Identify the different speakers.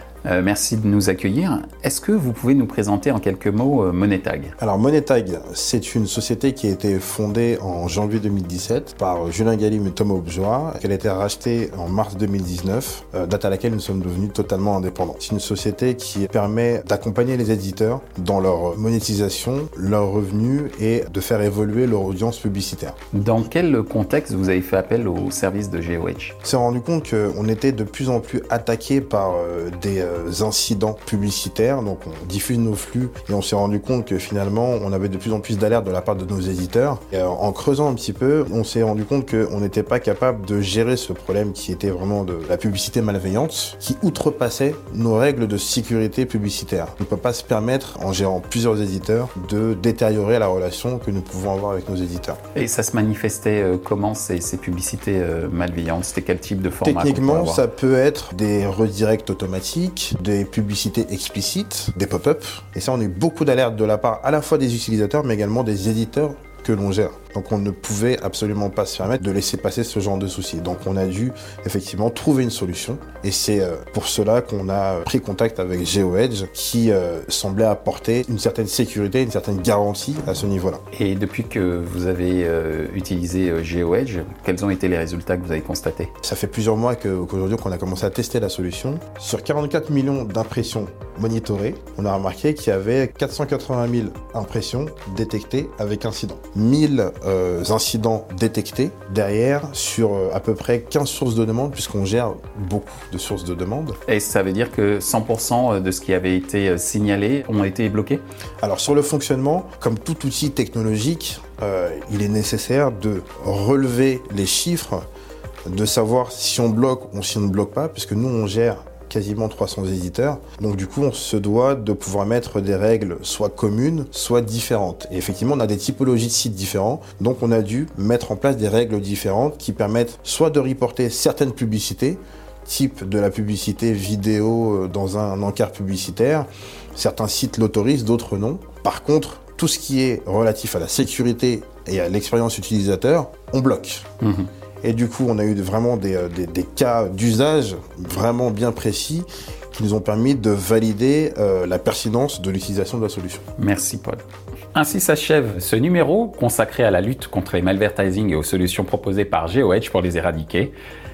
Speaker 1: Euh, merci de nous accueillir. Est-ce que vous pouvez nous présenter en quelques mots euh, Monetag?
Speaker 2: Alors Monetag, c'est une société qui a été fondée en janvier 2017 par Julien Galim et Thomas Objoa, Elle a été rachetée en mars 2019, euh, date à laquelle nous sommes devenus totalement indépendants. C'est une société qui permet d'accompagner les éditeurs dans leur monétisation, leurs revenus et de faire évoluer leur audience publicitaire.
Speaker 1: Dans quel contexte vous avez fait appel au service de GeoEdge
Speaker 2: On s'est rendu compte qu'on était de plus en plus attaqué par des incidents publicitaires. Donc on diffuse nos flux et on s'est rendu compte que finalement on avait de plus en plus d'alertes de la part de nos éditeurs. Et en creusant un petit peu, on s'est rendu compte qu'on n'était pas capable de gérer ce problème qui était vraiment de la publicité malveillante, qui outrepassait nos règles de sécurité publicitaire. On ne peut pas se permettre, en gérant plusieurs éditeurs, de détériorer la relation que nous pouvons avoir avec nos éditeurs.
Speaker 1: Et ça se manifestait euh, comment ces, ces publicités euh, malveillantes? C'était quel type de format
Speaker 2: Techniquement, ça peut être des redirects automatiques, des publicités explicites, des pop-up. Et ça, on a eu beaucoup d'alertes de la part à la fois des utilisateurs, mais également des éditeurs que l'on gère. Donc on ne pouvait absolument pas se permettre de laisser passer ce genre de soucis. Donc on a dû effectivement trouver une solution et c'est euh, pour cela qu'on a pris contact avec GeoEdge qui euh, semblait apporter une certaine sécurité, une certaine garantie à ce niveau-là.
Speaker 1: Et depuis que vous avez euh, utilisé GeoEdge, quels ont été les résultats que vous avez constatés?
Speaker 2: Ça fait plusieurs mois qu'aujourd'hui qu'on a commencé à tester la solution. Sur 44 millions d'impressions monitorées, on a remarqué qu'il y avait 480 000 impressions détectées avec incident. 1000 euh, incidents détectés derrière sur euh, à peu près 15 sources de demande puisqu'on gère beaucoup de sources de demande.
Speaker 1: Et ça veut dire que 100% de ce qui avait été euh, signalé ont été bloqués?
Speaker 2: Alors sur le fonctionnement, comme tout outil technologique, il est nécessaire de relever les chiffres de savoir si on bloque ou si on ne bloque pas, puisque nous on gère quasiment 300 éditeurs. Donc du coup, on se doit de pouvoir mettre des règles soit communes, soit différentes. Et effectivement, on a des typologies de sites différents, donc on a dû mettre en place des règles différentes qui permettent soit de reporter certaines publicités, type de la publicité vidéo euh, dans un encart publicitaire. Certains sites l'autorisent, d'autres non. Par contre, tout ce qui est relatif à la sécurité et à l'expérience utilisateur, on bloque. Mhm. Et du coup, on a eu vraiment euh, des, cas d'usage vraiment bien précis qui nous ont permis de valider euh, la pertinence de l'utilisation de la solution.
Speaker 1: Merci Paul. Ainsi s'achève ce numéro consacré à la lutte contre les malvertising et aux solutions proposées par GeoEdge pour les éradiquer.